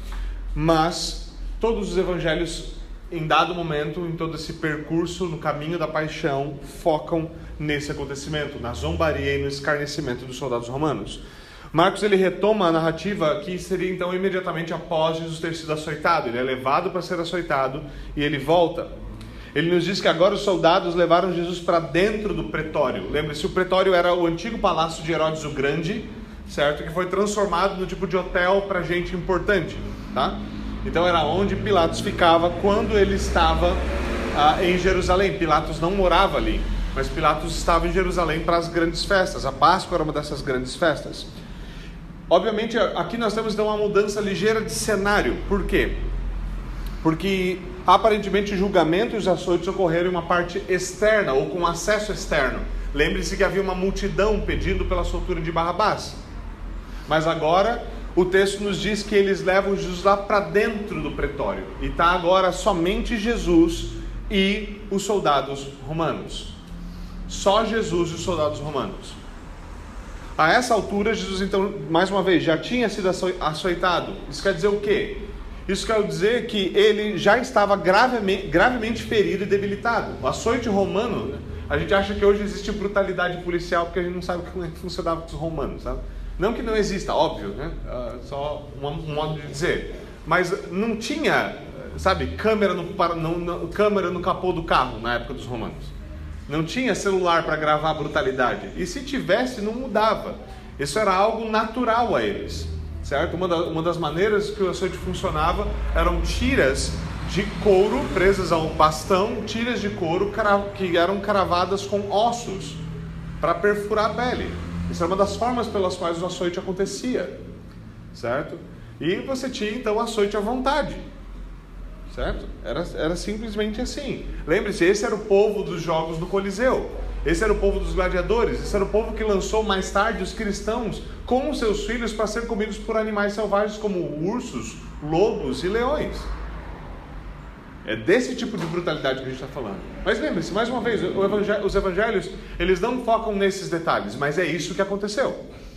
mas todos os evangelhos, em dado momento, em todo esse percurso no caminho da paixão, focam nesse acontecimento, na zombaria e no escarnecimento dos soldados romanos. Marcos ele retoma a narrativa que seria então imediatamente após Jesus ter sido açoitado. Ele é levado para ser açoitado e ele volta. Ele nos diz que agora os soldados levaram Jesus para dentro do pretório. Lembre-se, o pretório era o antigo palácio de Herodes o Grande, certo? Que foi transformado no tipo de hotel para gente importante, tá? Então era onde Pilatos ficava quando ele estava ah, em Jerusalém. Pilatos não morava ali, mas Pilatos estava em Jerusalém para as grandes festas. A Páscoa era uma dessas grandes festas. Obviamente, aqui nós temos então uma mudança ligeira de cenário. Por quê? Porque aparentemente julgamento e os açoites ocorreram em uma parte externa ou com acesso externo. Lembre-se que havia uma multidão pedindo pela soltura de Barrabás. Mas agora o texto nos diz que eles levam Jesus lá para dentro do pretório. E está agora somente Jesus e os soldados romanos. Só Jesus e os soldados romanos. A essa altura, Jesus, então, mais uma vez, já tinha sido açoitado. Isso quer dizer o quê? Isso quer dizer que ele já estava gravemente, gravemente ferido e debilitado. O açoite romano, a gente acha que hoje existe brutalidade policial porque a gente não sabe como é que funcionava com os romanos, sabe? Não que não exista, óbvio, né? Uh, só um, um, modo de dizer. Mas não tinha, sabe, câmera no, no, no, câmera no capô do carro na época dos romanos. Não tinha celular para gravar a brutalidade. E se tivesse, não mudava. Isso era algo natural a eles certo? Uma, da, uma das maneiras que o açoite funcionava eram tiras de couro presas a um bastão, tiras de couro que eram cravadas com ossos para perfurar a pele. Isso era uma das formas pelas quais o açoite acontecia, certo? E você tinha então açoite à vontade, certo? Era, era simplesmente assim. Lembre-se, esse era o povo dos jogos do Coliseu. Esse era o povo dos gladiadores, esse era o povo que lançou mais tarde os cristãos com seus filhos para serem comidos por animais selvagens como ursos, lobos e leões. É desse tipo de brutalidade que a gente está falando. Mas lembre-se, mais uma vez, os evangelhos, eles não focam nesses detalhes, mas é isso que aconteceu.